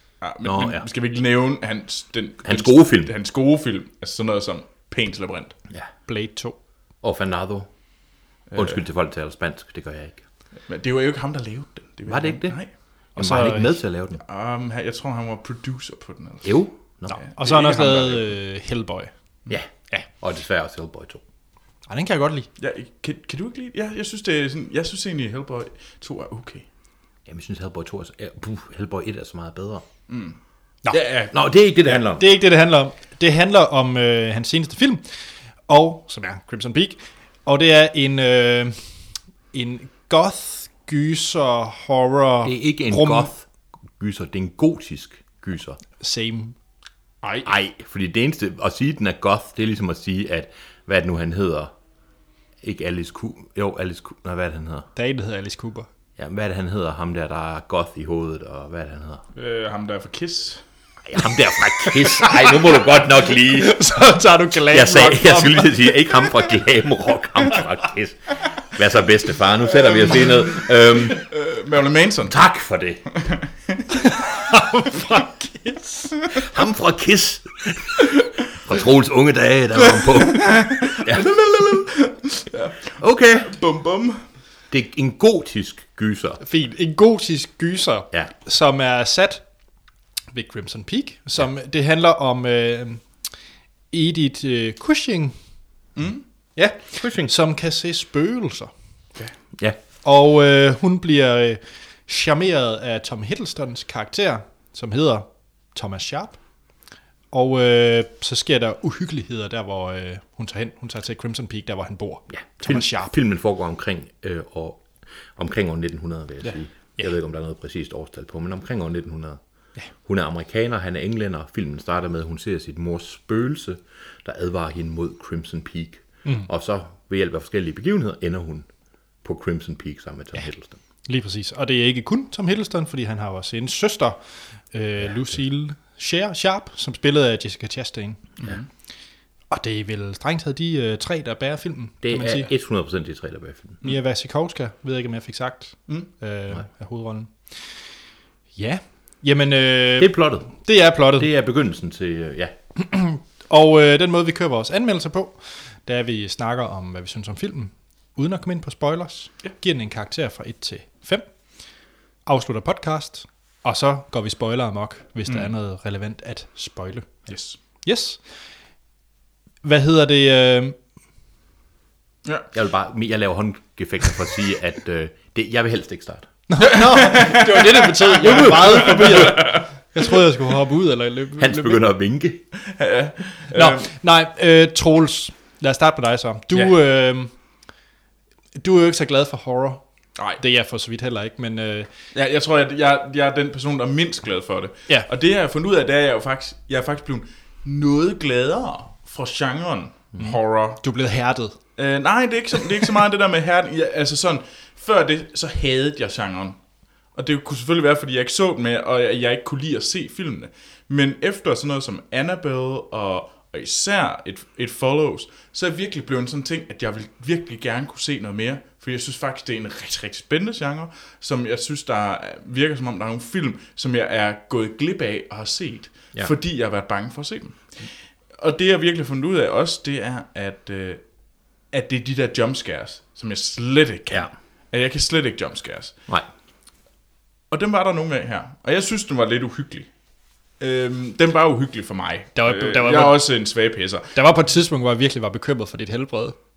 Ja, men, Nå, Nå, men ja. ja. skal vi ikke nævne hans, den, Hans den, gode film. Hans gode film, altså sådan noget som Pæns Labyrinth. ja. Blade 2. Orfanado. Undskyld til folk, der taler spansk. Det gør jeg ikke. Men det var jo ikke ham, der lavede den. det Var det ikke det? Nej. Og så- så var han ikke med til at lave den. Um, han- jeg tror, han var producer på den. Altså. Jo. Nå. Og så har han også ham, der lavet øh, Hellboy. Ja. Ja. Og desværre også Hellboy 2. Ej, den kan jeg godt lide. Ja, kan, kan du ikke lide? Ja, jeg synes, det er sådan, jeg synes egentlig, at Hellboy 2 er okay. Jamen, jeg synes Hellboy 2 er... så- ja, Puh, Hellboy 1 er så meget bedre. Nå, Ja, ja. Nå, det er ikke det, det handler om. Det er ikke det, det handler om. Det handler om øh, hans seneste film, og som er Crimson Peak. Og det er en, øh, en goth, gyser, horror... Det er ikke en rum- goth gyser, det er en gotisk gyser. Same. Ej. Ej, fordi det eneste, at sige, at den er goth, det er ligesom at sige, at, hvad er det nu han hedder? Ikke Alice Q. Jo, Alice Q. Nej, hvad er det, han hedder? Der er en, der hedder Alice Cooper. Ja, hvad er det, han hedder? Ham der, der er goth i hovedet, og hvad er det, han hedder? Øh, ham der er for Kiss. Ej, ham der fra Kiss. Ej, nu må du godt nok lige... så tager du glam Jeg, sagde, rock jeg op. skulle lige sige, ikke ham fra Glam Rock, ham fra Kiss. Hvad så, bedste far? Nu sætter vi os lige ned. Øhm, Øh, Marilyn Manson. tak for det. fra Kiss. Ham fra Kiss. fra Troels unge dage, der var han på. Ja. Okay. Bum bum. Det er en gotisk gyser. Fint. En gotisk gyser, Ja. som er sat ved Crimson Peak, som det handler om øh, Edith øh, Cushing, mm. ja, Cushing. som kan se spøgelser. Ja. Og øh, hun bliver øh, charmeret af Tom Hiddlestons karakter, som hedder Thomas Sharp. Og øh, så sker der uhyggeligheder der, hvor øh, hun tager hen. Hun tager til Crimson Peak, der hvor han bor. ja. Thomas Sharp. Filmen foregår omkring, øh, år, omkring år 1900, vil jeg Ja. ja. sige. Jeg ved ikke, om der er noget præcist årstal på, men omkring år 1900. Hun er amerikaner, han er englænder. Filmen starter med, at hun ser sit mors spøgelse, der advarer hende mod Crimson Peak. Mm. Og så ved hjælp af forskellige begivenheder ender hun på Crimson Peak sammen med Tom ja. Hiddleston. Lige præcis. Og det er ikke kun Tom Hiddleston, fordi han har jo også en søster, øh, ja, Lucille Cher, Sharp, som spillede af Jessica Chastain. Ja. Og det er vel strengt taget de øh, tre, der bærer filmen, kan man Det sige. er 100% de tre, der er bag filmen. Mia Wasikowska, ved jeg ikke, om jeg fik sagt, mm. øh, er hovedrollen. Ja, jamen, øh, Det det, er plottet. det er plottet. Det er begyndelsen til, øh, ja, Og øh, den måde, vi kører vores anmeldelser på, der er, vi snakker om, hvad vi synes om filmen, uden at komme ind på spoilers, ja. giver den en karakter fra 1 til 5, afslutter podcast, og så går vi spoiler amok, hvis mm. der er noget relevant at spoile. Yes. Yes. Hvad hedder det? Øh, Ja. Jeg, vil bare, jeg laver håndgefekter for at sige, at øh, det, jeg vil helst ikke starte. det var det, der betød, jeg var meget forvirret. Jeg troede, jeg skulle hoppe ud eller løbe. Hans løbe. begynder at vinke. Nå, nej, øh, Troels, lad os starte med dig så. Du, ja. øh, du er jo ikke så glad for horror. Nej. Det er jeg for så vidt heller ikke, men øh, Ja, jeg tror, jeg, jeg, jeg er den person, der er mindst glad for det. Ja. Og det, jeg har fundet ud af, det er, at jeg, jo faktisk, jeg er faktisk blevet noget gladere for genren Mhm. mm. horror. du er blevet hærdet. Øh, nej, det er, ikke så, det er ikke så meget det der med herren. Ja, altså sådan, før det, så hadede jeg genren. Og det kunne selvfølgelig være, fordi jeg ikke så den med, og jeg, jeg ikke kunne lide at se filmene. Men efter sådan noget som Annabelle og, og især et, et Follows, så er jeg virkelig blevet sådan en ting, at jeg vil virkelig gerne kunne se noget mere. For jeg synes faktisk, det er en rigtig, rigtig spændende genre, som jeg synes, der virker som om, der er nogle film, som jeg er gået glip af og har set, Ja. ja. fordi jeg har været bange for at se dem. Og det, jeg virkelig har fundet ud af også, det er, at, øh, at det er de der jumpscares, som jeg slet ikke kan. Ja. At jeg kan slet ikke jumpscares. Nej. Og dem var der nogle af her. Og jeg synes, den var lidt uhyggelig. Øhm, den var uhyggelig for mig. Der var- øh, der var- jeg er også en svag pisser. Der var på et tidspunkt, hvor jeg virkelig var bekymret for dit helbred.